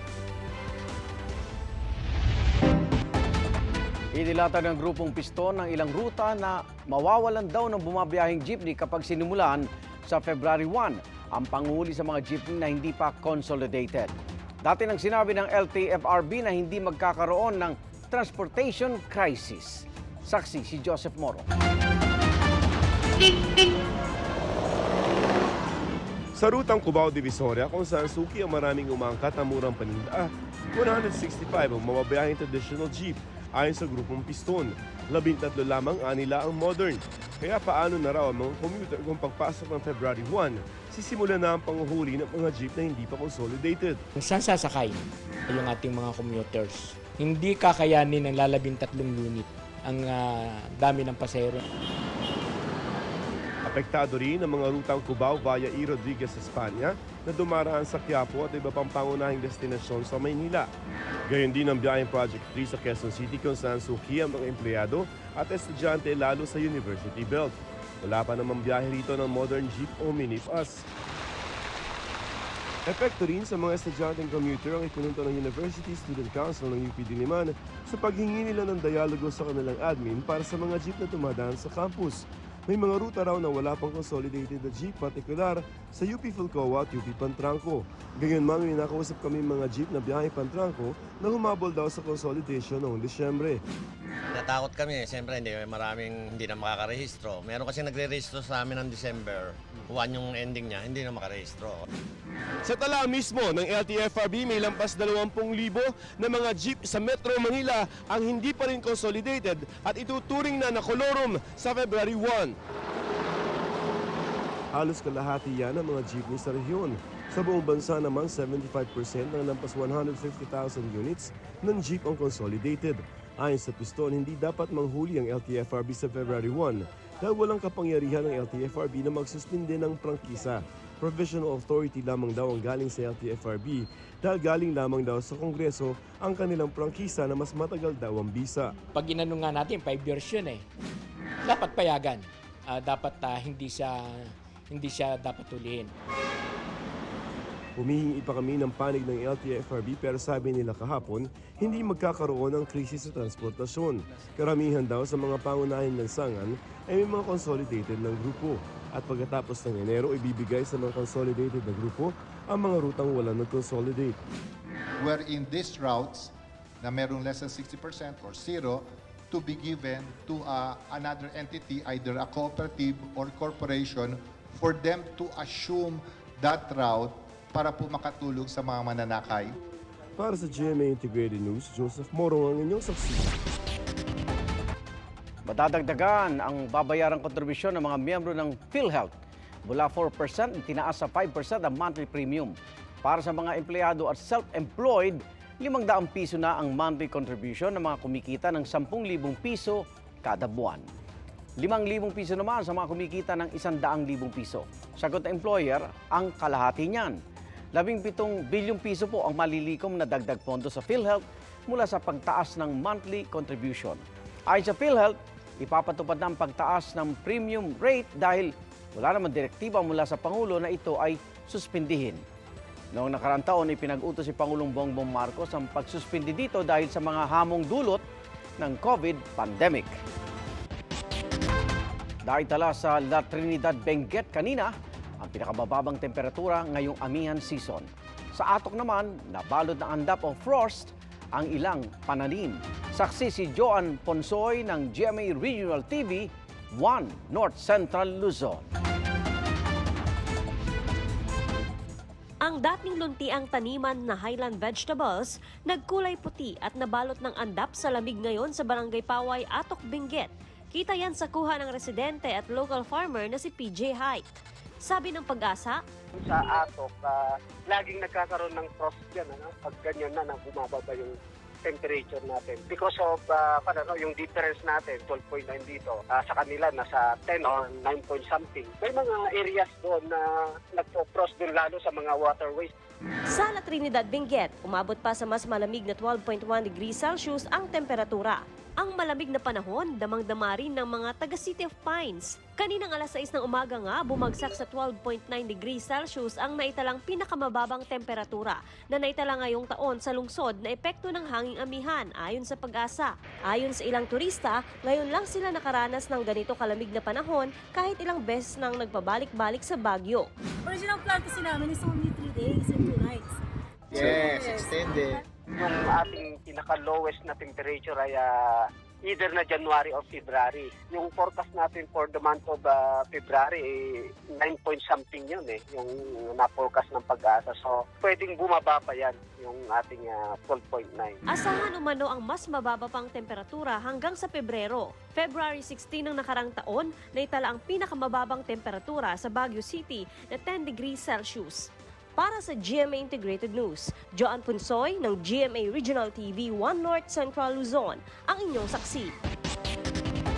Inilata ng grupong piston ng ilang ruta na mawawalan daw ng bumabiyahing jeepney kapag sinimulan sa February 1 ang panghuli sa mga jeepney na hindi pa consolidated. Dati nang sinabi ng LTFRB na hindi magkakaroon ng transportation crisis. Saksi si Joseph Moro. Sa rutang Cubao Divisoria kung saan suki ang maraming umangkat na murang paninda, 165 ang mababiyahing traditional jeep ayon sa grupong piston. Labintatlo lamang anila ang modern. Kaya paano na raw ang mga commuter kung pagpasok ng February 1, sisimula na ang panguhuli ng mga jeep na hindi pa consolidated. Saan sasakay yung ating mga commuters? Hindi kakayanin ng lalabing tatlong unit ang ah, dami ng pasahero. Apektado rin ang mga rutang Cubao via E. Rodriguez Espanya na dumaraan sa Quiapo at iba pang pangunahing destinasyon sa Maynila. Gayon din ang biyaheng Project 3 sa Quezon City kung saan suki ang mga empleyado at estudyante lalo sa University Belt. Wala pa namang biyahe rito ng modern jeep o minibus. Epekto rin sa mga estudyanteng commuter ang ipununto ng University Student Council ng UP Diliman sa paghingi nila ng dialogo sa kanilang admin para sa mga jeep na tumadaan sa campus. May mga ruta raw na wala pang consolidated na jeep, partikular sa UP Fulcoa at UP Pantranco. Gayon man may nakausap kami mga jeep na biyahe Pantranco na humabol daw sa consolidation noong Disyembre. Natakot kami, siyempre hindi maraming hindi na makakarehistro. Meron kasi nagre-rehistro sa amin ng December. One yung ending niya, hindi na makarehistro. Sa tala mismo ng LTFRB may lampas 20,000 na mga jeep sa Metro Manila ang hindi pa rin consolidated at ituturing na na kolorum sa February 1. Halos kalahati yan ang mga jeepney sa rehiyon. Sa buong bansa naman, 75% ng lampas 150,000 units ng jeep ang consolidated. Ayon sa piston, hindi dapat manghuli ang LTFRB sa February 1 dahil walang kapangyarihan ng LTFRB na magsuspinde ng prangkisa. Provisional authority lamang daw ang galing sa LTFRB dahil galing lamang daw sa Kongreso ang kanilang prangkisa na mas matagal daw ang bisa. Pag inano nga natin, 5 years yun eh. Dapat payagan. Ah, dapat ah, hindi siya hindi siya dapat tulihin. Humihingi pa kami ng panig ng LTFRB pero sabi nila kahapon, hindi magkakaroon ng krisis sa transportasyon. Karamihan daw sa mga pangunahing lansangan ay may mga consolidated ng grupo. At pagkatapos ng Enero, ibibigay sa mga consolidated na grupo ang mga rutang wala nag-consolidate. wherein these routes na merong less than 60% or zero to be given to uh, another entity, either a cooperative or corporation, for them to assume that route para po makatulong sa mga mananakay. Para sa GMA Integrated News, Joseph Morong ang inyong saksi. Madadagdagan ang babayarang kontribusyon ng mga miyembro ng PhilHealth. Mula 4%, tinaas sa 5% ang monthly premium. Para sa mga empleyado at self-employed, 500 piso na ang monthly contribution ng mga kumikita ng 10,000 piso kada buwan. 5,000 piso naman sa mga kumikita ng 100,000 piso. Sagot ng employer, ang kalahati niyan. 17 bilyong piso po ang malilikom na dagdag pondo sa PhilHealth mula sa pagtaas ng monthly contribution. Ayon sa PhilHealth, ipapatupad na ang pagtaas ng premium rate dahil wala naman direktiba mula sa Pangulo na ito ay suspindihin. Noong nakarang taon, ipinag-utos si Pangulong Bongbong Marcos ang pagsuspindi dito dahil sa mga hamong dulot ng COVID pandemic. Dahil tala sa La Trinidad Benguet kanina, ang pinakamababang temperatura ngayong amihan season. Sa atok naman, nabalot ng andap o frost ang ilang pananim. Saksi si Joan Ponsoy ng GMA Regional TV, 1 North Central Luzon. Ang dating luntiang taniman na highland vegetables, nagkulay puti at nabalot ng andap sa lamig ngayon sa Barangay Paway, Atok, Benguet. Kita yan sa kuha ng residente at local farmer na si PJ Height. Sabi ng pag-asa, sa atok, ah, laging nagkakaroon ng frost yan, ano? pag ganyan na, na bumababa yung temperature natin. Because of ah, ano, yung difference natin, 12.9 dito, ah, sa kanila nasa 10 or 9 point something. May mga areas doon na nagpo-frost doon lalo sa mga waterways. sa La Trinidad, Benguet, umabot pa sa mas malamig na 12.1 degrees Celsius ang temperatura. Ang malamig na panahon, damang-dama rin ng mga taga City of Pines. Kaninang alas 6 ng umaga nga, bumagsak sa 12.9 degrees Celsius ang naitalang pinakamababang temperatura na naitala ngayong taon sa lungsod na epekto ng hanging amihan ayon sa pag-asa. Ayon sa ilang turista, ngayon lang sila nakaranas ng ganito kalamig na panahon kahit ilang beses nang nagpabalik-balik sa Baguio. Original plan kasi namin is only 3 days and 2 nights. Yes, extended. Yung ating pinaka-lowest na temperature ay ah, either na January or February. Yung forecast natin for the month of ah, February, eh, 9 point something yun eh, yung na-forecast ng pag-asa. So, pwedeng bumaba pa yan, yung ating ah, 12.9. Asahan umano ang mas mababa pang temperatura hanggang sa Pebrero. February 16 ng nakarang taon, naitala ang pinakamababang temperatura sa Baguio City na 10 degrees Celsius. Para sa GMA Integrated News, Joan Punsoy ng GMA Regional TV 1 North Central Luzon, ang inyong saksi.